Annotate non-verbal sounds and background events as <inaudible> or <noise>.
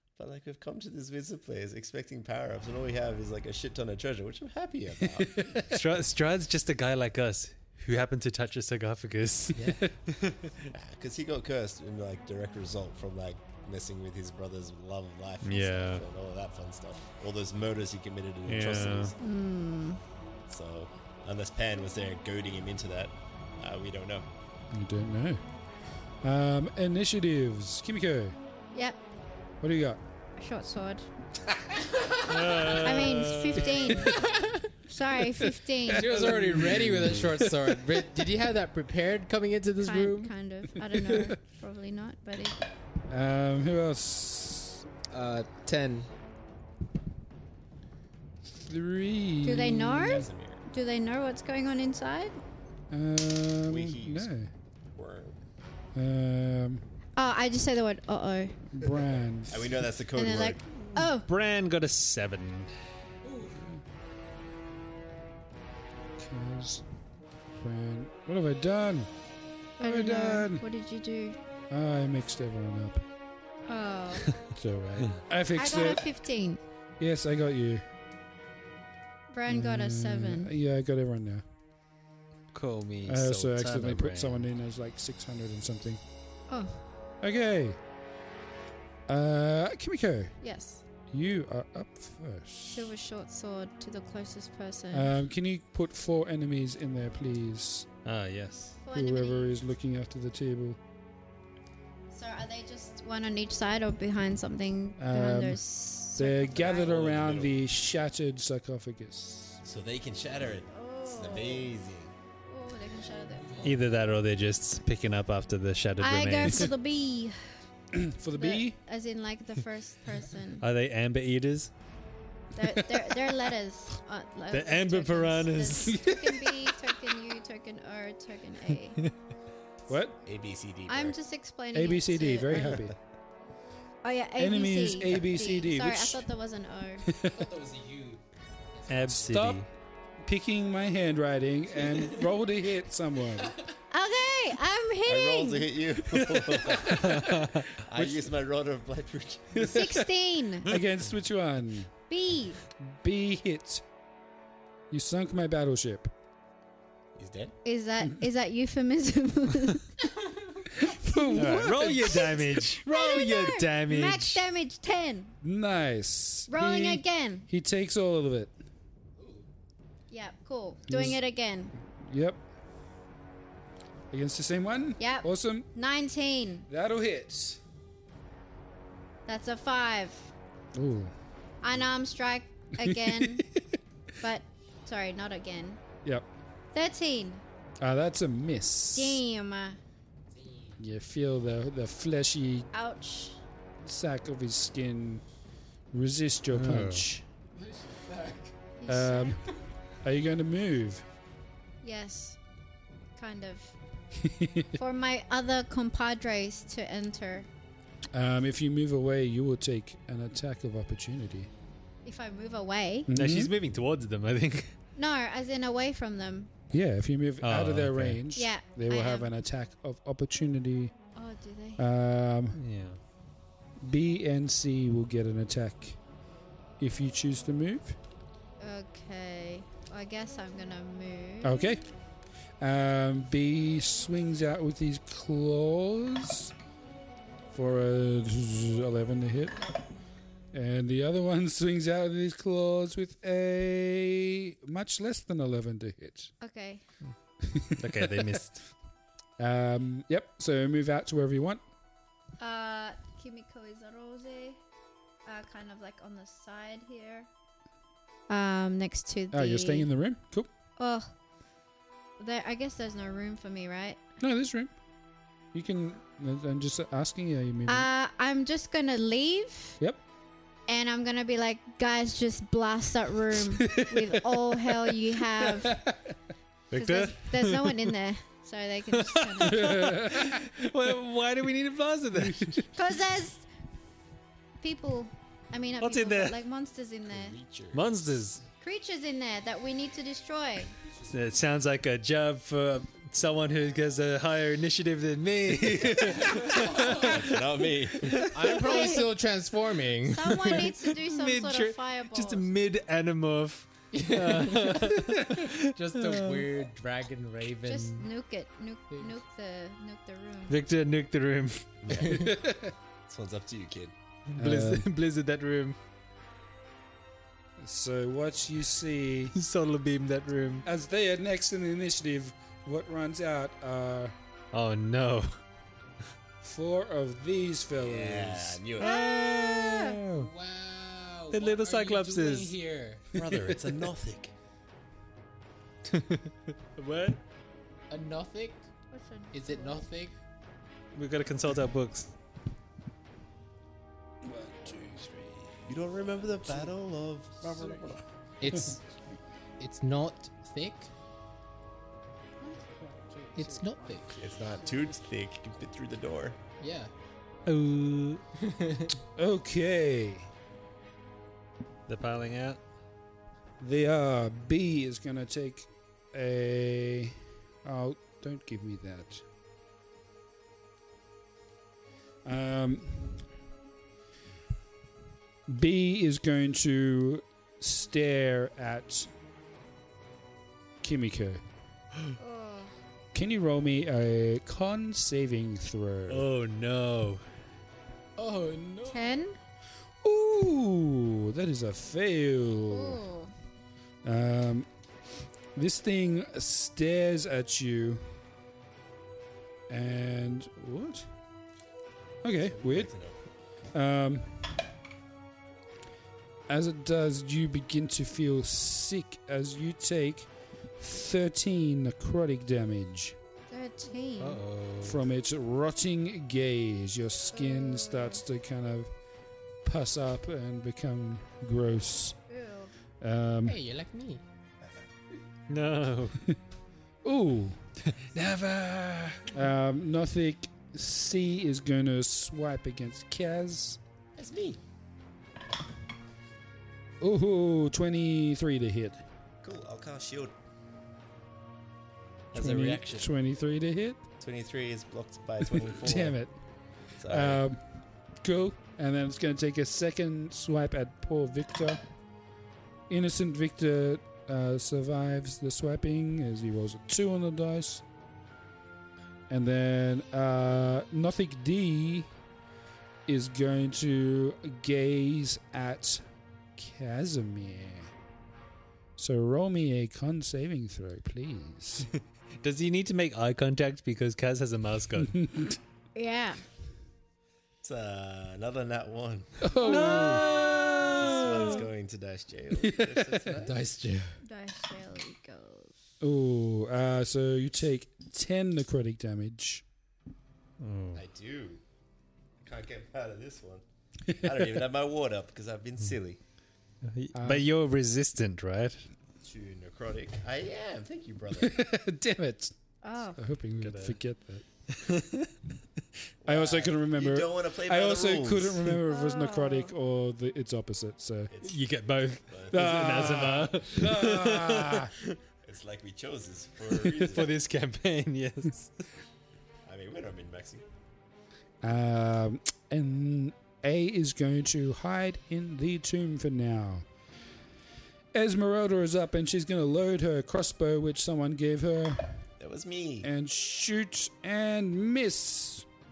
But like we've come to this wizard place expecting power ups, and all we have is like a shit ton of treasure, which I'm happy about. Stra- Strahd's just a guy like us who happened to touch a sarcophagus. Because he got cursed in like direct result from like messing with his brother's love of life and Yeah. stuff and all of that fun stuff. All those murders he committed and Yeah. atrocities. Mm. So unless Pan was there goading him into that, uh, we don't know. You don't know. Um, initiatives. Kimiko, Yep. what do you got? Short sword. I mean, 15. Sorry, 15. She was already ready with a short sword. But did you have that prepared coming into this kind, room? kind of. I don't know. Probably not, but it, Um, who else? Uh, ten. Three. do they know? Do they know what's going on inside? Um, Wikis. no. Or- Um, Oh, I just say the word uh oh. Brand. And we know that's the code And they're word. like, oh, <laughs> Bran got a seven. Cause Brand. What have I done? I don't done. know. What did you do? I mixed everyone up. Oh. <laughs> It's alright. I I fixed got it. a 15. yes, I got you. Bran got a 7. Uh, yeah, I got everyone now. Call me. I also Sultana accidentally put Bran. someone in as like 600 and something. Oh, Okay. Uh, Kimiko, yes. you are up first. Silver short sword to the closest person. Um, can you put four enemies in there, please? Ah, yes. Four Whoever enemies. is looking after the table. So are they just one on each side or behind something? Um, behind those They're gathered All in the around middle. the shattered sarcophagus. So they can shatter it. It's amazing. Oh, they can shadow them. Either that or they're just picking up after the shattered I go remains. for <laughs> the bee. For the The- bee? As in, like, the <laughs> first person. Are they amber eaters? They're, they're, they're letters. Uh, like The amber tokens. piranhas. <laughs> There's Token B, token U, token O, token <laughs> A. What? A B C D. I'm bro. just explaining. A B it C D. to- <laughs> Very happy. Oh yeah, A, B, Enemies, C. A, B, C, D, Sorry, I which- thought there was an <laughs> O. Ab Stop City. picking my handwriting and <laughs> roll to hit someone. okay, I'm I rolled to hitting hit you. <laughs> I used my rod of blood. <laughs> which- <laughs> sixteen. Against which one? B. B hit. You sunk my battleship. He's dead. <laughs> Is that is that euphemism? Alright, roll <laughs> your damage. Roll your damage. Max damage 10. Nice. Rolling He- again. He takes all of it. Yep, cool. Doing He's- it again. Yep. Against the same one? Yep. Awesome. 19. That'll hit. That's a 5. Ooh. Unarmed strike again. <laughs> but, sorry, not again. Yep. 13. Ah, that's a miss. Damn. You feel the the fleshy Ouch. sack of his skin resist your punch. <laughs> Um, are you going to move? Yes. Kind of. For my other compadres to enter. Um, if you move away, you will take an attack of opportunity. If I move away. No, Mhm. she's moving towards them, I think. No, as in away from them. Yeah, if you move Oh, out of their okay. range, Yeah, they will I have am. an attack of opportunity. Oh, do they? Um, yeah. B and C will get an attack if you choose to move. Okay. I guess I'm gonna move. Okay. Um, B swings out with his claws for a 11 to hit. And the other one <laughs> swings out with his claws with a much less than 11 to hit. Okay. Okay, they <laughs> missed. Um, yep, so move out to wherever you want. Uh, Kimiko is a rose. Uh, kind of like on the side here. Um, next to the. Oh, you're staying in the room? Cool. Oh. There, I guess there's no room for me, right? No, this room. You can. uh, I'm just asking you. Are you moving? Uh, I'm just gonna leave Mm-hmm. yep. and I'm gonna be like, guys, just blast that room <laughs> with all hell you have. 'Cause There's, there's no one in there, so they can just <laughs> kind of. well, why do we need a blaster <laughs> then? Because there's people. I mean, not What's people, in there? but, like monsters in there, Monsters. creatures in there that we need to destroy. It sounds like a job for someone who has a higher initiative than me. <laughs> Not me. <laughs> I'm probably still transforming. Someone needs to do <laughs> some sort Mid-tri- of fireball. Just a mid animorph. Just a weird dragon raven. Just nuke it, nuke, nuke the, nuke the room. Victor nuke the room. This one's up to you, kid. Uh. Blizzard, <laughs> blizzard that room. So what you see Solar beam that room. as they are next in the initiative, what runs out are Oh no. four of these fellas. Yeah, Ah, I knew it. Ah. Oh. Wow. The little what are you doing cyclopses. here? Brother, it's a Nothic. What? A Nothic? Is it Nothic? We've got to consult our books. One, two, three. You don't remember the battle of. <laughs> It's it's not thick. It's not thick. <laughs> It's not too thick. You can fit through the door. Yeah. <laughs> Oh. Okay. They're piling out. The uh, B is gonna take a. Oh, don't give me that. Um, B is going to stare at Kimiko. Can you roll me a con saving throw? Oh no. Oh no. Ten. Ooh, that is a fail. Ooh. Um, this thing stares at you, and what? Okay, weird. Um, as it does, you begin to feel sick as you take thirteen necrotic damage Thirteen. Oh. from its rotting gaze. Your skin starts to kind of puss up and become gross. Ew. Um, Hey, you're like me. No. Ooh. Never. Um, Nothic C is going to swipe against Kaz. That's me. Ooh, 23 to hit. Cool, I'll cast shield. As a 20 reaction. 23 to hit. 23 is blocked by <laughs> 24. Damn it. Sorry. Um, cool. And then it's going to take a second swipe at poor Victor. Innocent Victor uh, survives the swiping as he rolls a 2 on the dice. And then uh, Nothic D is going to gaze at Casimir. So roll me a con saving throw, please. Does he need to make eye contact because Kaz has a mask on? Yeah. It's uh, another <laughs> nat one. Oh. This one's going to <laughs> dice jail. Dice jail. Dice jail goes. Ooh, uh, so you take 10 necrotic damage. I do. I can't get out of this one. I don't even have my ward up because I've <laughs> been silly. Uh, but you're resistant, right? To necrotic. I am. Thank you, <laughs> brother. <laughs> Damn it. Oh. I'm hoping we would forget that. <laughs> I also couldn't remember. You don't wanna play by I the also rules. couldn't remember if it was necrotic or the, its opposite. So You get both. <laughs> Ah. Nazima. Ah. it's like we chose this for a <laughs> reason. For this campaign, <laughs> yes. I mean, we're not min maxing. Um, and A is going to hide in the tomb for now. Esmeralda is up and she's going to load her crossbow, which someone gave her, That was me. and shoot and miss.